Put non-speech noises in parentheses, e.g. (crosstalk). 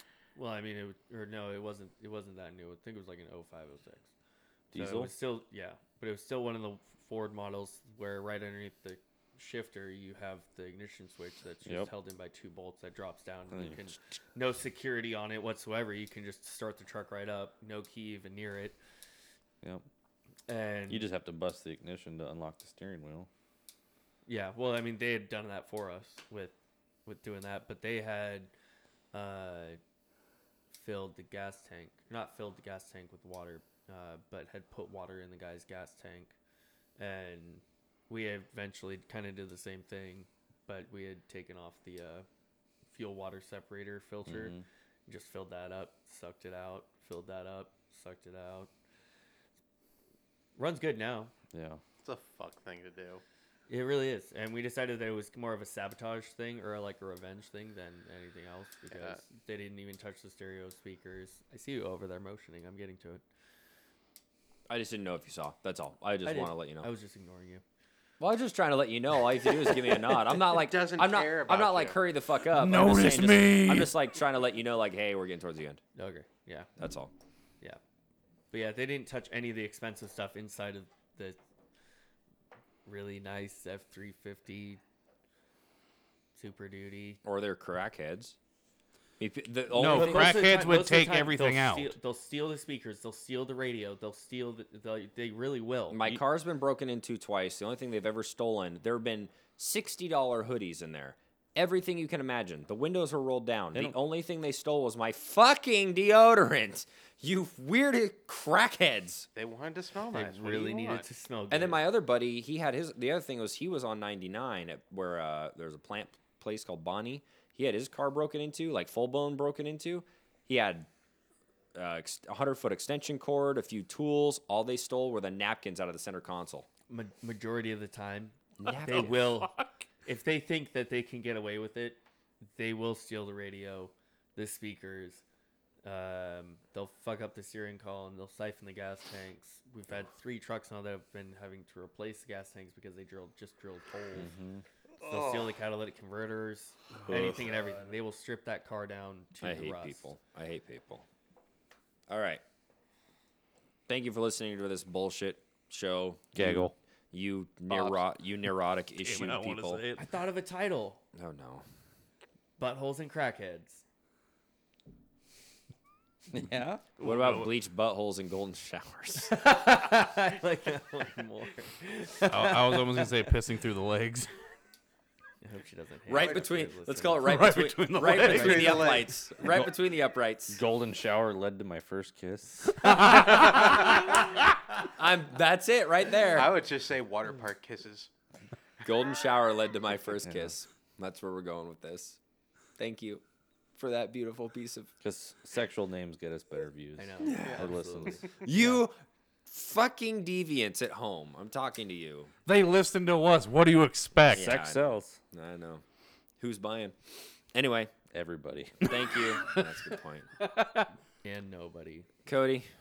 Well, I mean it was- or no, it wasn't it wasn't that new. I think it was like an 0506. So it Diesel? was still yeah, but it was still one of the Ford models where right underneath the shifter you have the ignition switch that's just Yep. held in by two bolts that drops down. And you can no security on it whatsoever. You can just start the truck right up, no key even near it, Yep. and You just have to bust the ignition to unlock the steering wheel. Yeah, well, I mean, they had done that for us with with doing that, but they had uh, filled the gas tank, not filled the gas tank with water, uh, but had put water in the guy's gas tank, and we eventually kind of did the same thing, but we had taken off the uh, fuel water separator filter, just filled that up, sucked it out, filled that up, sucked it out. Runs good now. Yeah. It's a fuck thing to do. It really is, and we decided that it was more of a sabotage thing or like a revenge thing than anything else because they didn't even touch the stereo speakers. I see you over there motioning. I'm getting to it. I just didn't know if you saw. That's all. I just did. want to let you know. I was just ignoring you. well, I was just trying to let you know. All you have to do is give me a nod. I'm not like doesn't I'm not. care I'm not about like you. hurry the fuck up. I'm Notice just saying, me. Just, I'm just like trying to let you know, like, hey, we're getting towards the end. Okay. Yeah. That's all. Yeah. But yeah, they didn't touch any of the expensive stuff inside of the really nice F three fifty Super Duty. Or they're crackheads. If- The No, only thing- crack- Most of the Crackheads would most of the take they'll everything out. steal- they'll steal the speakers. They'll steal the radio. They'll steal. The, they they really will. My car's been broken into twice. The only thing they've ever stolen, there have been sixty dollar hoodies in there. Everything you can imagine. The windows were rolled down. the don't- only thing they stole was my fucking deodorant. (laughs) You weird crackheads. They wanted to smell They nice. What do really you needed want? to smell good. And then my other buddy, he had his. The other thing was he was on 99 at where uh, there's a plant place called Bonnie. He had his car broken into, like full blown broken into. He had uh, ex- a hundred foot extension cord, a few tools. All they stole were the napkins out of the center console. ma- majority of the time they Napkins. will if they think that they can get away with it they will steal the radio the speakers um, they'll fuck up the steering column they'll siphon the gas tanks we've had three trucks now that have been having to replace the gas tanks because they drilled just drilled holes So they'll steal the catalytic converters anything and everything they will strip that car down to I the hate rust. people. I hate people. All right. Thank you for listening to this bullshit. show. Gaggle. You, you, neuro- you neurotic issue (laughs) Damn it, I want people. to say it. I thought of a title: Oh, no. Buttholes and Crackheads. (laughs) Yeah. What about bleach buttholes and golden (laughs) showers? I like that one more. I, I was almost gonna (laughs) say pissing through the legs. I hope she doesn't. hate right it. between, She's let's (laughs) listening. call it right, Right between, between the right legs. between the Between the uprights. Right between the (laughs) uprights. Golden shower led to my first kiss. I'm. That's it right (laughs) I there. would just say water park kisses. Golden shower led to my first kiss. That's where we're going with this. Thank you for that beautiful piece of Because sexual names get us better views. I know. Or listens. you. Fucking deviants at home. I'm talking to you. They listen to us. What do you expect? Yeah. Sex sells. I know. Who's buying? Anyway, Everybody. thank you. That's a good point. And nobody. Cody,